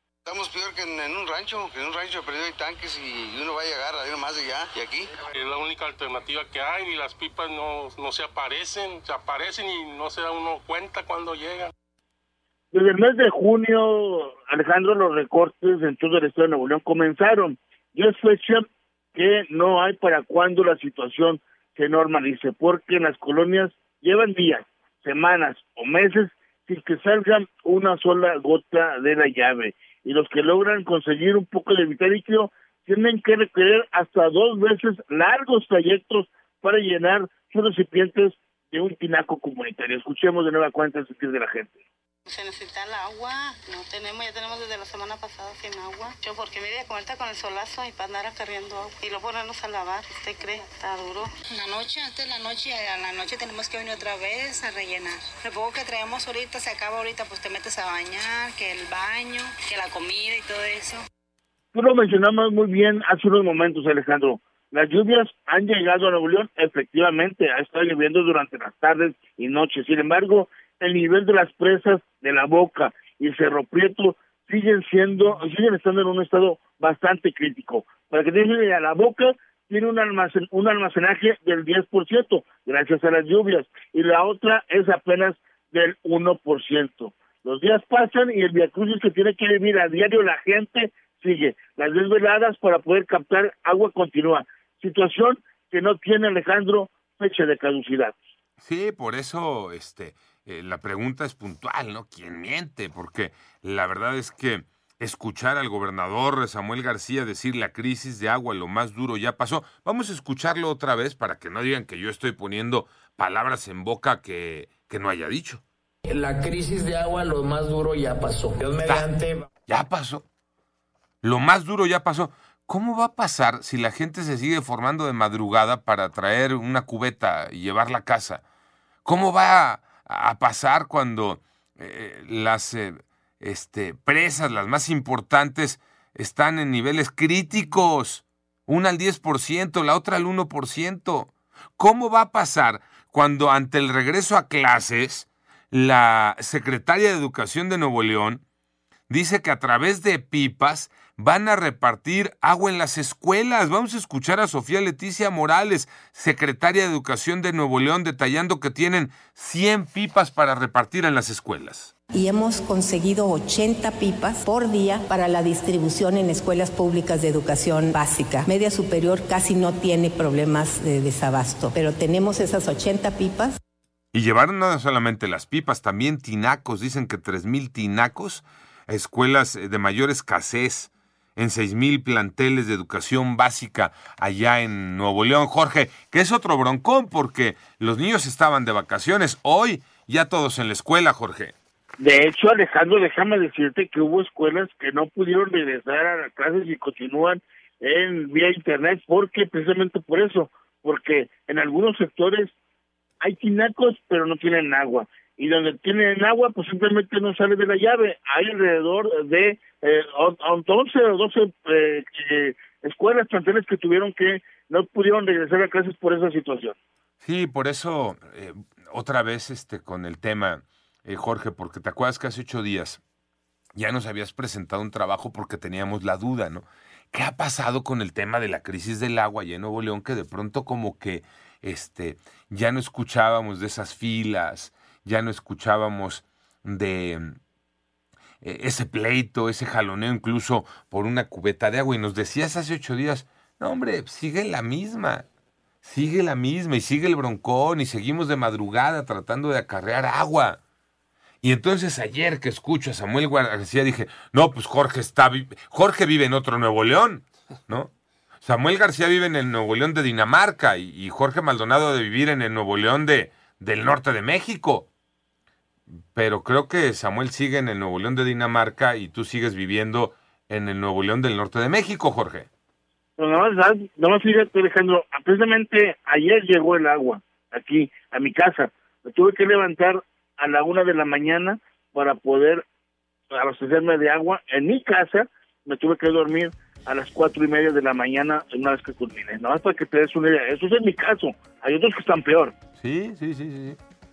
Estamos peor que en, en un rancho, que en un rancho perdido hay tanques y uno va a llegar a ir más allá y aquí. Es la única alternativa que hay y las pipas no, no se aparecen, se aparecen y no se da uno cuenta cuando llegan. Desde el mes de junio, Alejandro, los recortes en todo el estado de Nuevo León comenzaron. Y es fecha que no hay para cuando la situación se normalice, porque en las colonias llevan días, semanas o meses sin que salga una sola gota de la llave. Y los que logran conseguir un poco de vital líquido tienen que requerir hasta dos veces largos trayectos para llenar sus recipientes de un tinaco comunitario. Escuchemos de nueva cuenta el sentir de la gente. Se necesita el agua, no tenemos, ya tenemos desde la semana pasada sin agua. Yo porque mire, ahorita con el solazo y para andar acarreando agua y luego ponernos a lavar, ¿usted cree? Está duro. La noche, antes de la noche, a la noche tenemos que venir otra vez a rellenar. Lo poco que traemos ahorita se acaba ahorita, pues te metes a bañar, que el baño, que la comida y todo eso. Tú lo mencionamos muy bien hace unos momentos, Alejandro. Las lluvias han llegado a Nuevo León, efectivamente, ha estado lloviendo durante las tardes y noches. Sin embargo, el nivel de las presas de la Boca y Cerro Prieto siguen siendo, siguen estando en un estado bastante crítico. Para que tengan a la Boca tiene un, almacen, un almacenaje del 10% gracias a las lluvias y la otra es apenas del 1%. Los días pasan y el viacrucis que tiene que vivir a diario la gente sigue. Las desveladas para poder captar agua continúa. Situación que no tiene Alejandro fecha de caducidad. Sí, por eso este eh, la pregunta es puntual, ¿no? ¿Quién miente? Porque la verdad es que escuchar al gobernador Samuel García decir la crisis de agua, lo más duro ya pasó. Vamos a escucharlo otra vez para que no digan que yo estoy poniendo palabras en boca que, que no haya dicho. La crisis de agua, lo más duro ya pasó. Dios mediante. Ya pasó. Lo más duro ya pasó. ¿Cómo va a pasar si la gente se sigue formando de madrugada para traer una cubeta y llevarla a casa? ¿Cómo va a, pasar cuando eh, las eh, este, presas, las más importantes, están en niveles críticos? Una al 10%, la otra al 1%. ¿Cómo va a pasar cuando ante el regreso a clases, la secretaria de Educación de Nuevo León dice que a través de pipas van a repartir agua en las escuelas. Vamos a escuchar a Sofía Leticia Morales, secretaria de Educación de Nuevo León, detallando que tienen 100 pipas para repartir en las escuelas. Y hemos conseguido 80 pipas por día para la distribución en escuelas públicas de educación básica. Media superior casi no tiene problemas de desabasto, pero tenemos esas 80 pipas. Y llevaron no solamente las pipas, también tinacos, dicen que 3.000 tinacos, escuelas de mayor escasez en seis mil planteles de educación básica allá en Nuevo León, Jorge, que es otro broncón porque los niños estaban de vacaciones, hoy ya todos en la escuela, Jorge. De hecho, Alejandro, déjame decirte que hubo escuelas que no pudieron regresar a las clases y continúan en vía internet, porque precisamente por eso, porque en algunos sectores hay tinacos, pero no tienen agua y donde tienen agua, pues simplemente no sale de la llave. Hay alrededor de eh, 11 o 12 eh, escuelas, planteles que tuvieron que, no pudieron regresar a clases por esa situación. Sí, por eso, eh, otra vez este con el tema, eh, Jorge, porque te acuerdas que hace ocho días ya nos habías presentado un trabajo porque teníamos la duda, ¿no? ¿Qué ha pasado con el tema de la crisis del agua allá en Nuevo León que de pronto como que este ya no escuchábamos de esas filas, ya no escuchábamos de eh, ese pleito, ese jaloneo incluso por una cubeta de agua. Y nos decías hace ocho días, no hombre, sigue la misma, sigue la misma y sigue el broncón y seguimos de madrugada tratando de acarrear agua. Y entonces ayer que escucho a Samuel García dije, no, pues Jorge está, Jorge vive en otro Nuevo León, ¿no? Samuel García vive en el Nuevo León de Dinamarca y, Jorge Maldonado de vivir en el Nuevo León de, del norte de México pero creo que Samuel sigue en el Nuevo León de Dinamarca y tú sigues viviendo en el Nuevo León del norte de México, Jorge. No, no, no, fíjate, Alejandro, precisamente ayer llegó el agua aquí, a mi casa. Me tuve que levantar a la una de la mañana para poder abastecerme de agua en mi casa. Me tuve que dormir a las cuatro y media de la mañana una vez que culmine. Nada más para que te des una idea. Eso es en mi caso. Hay otros que están peor. Sí, sí, sí, sí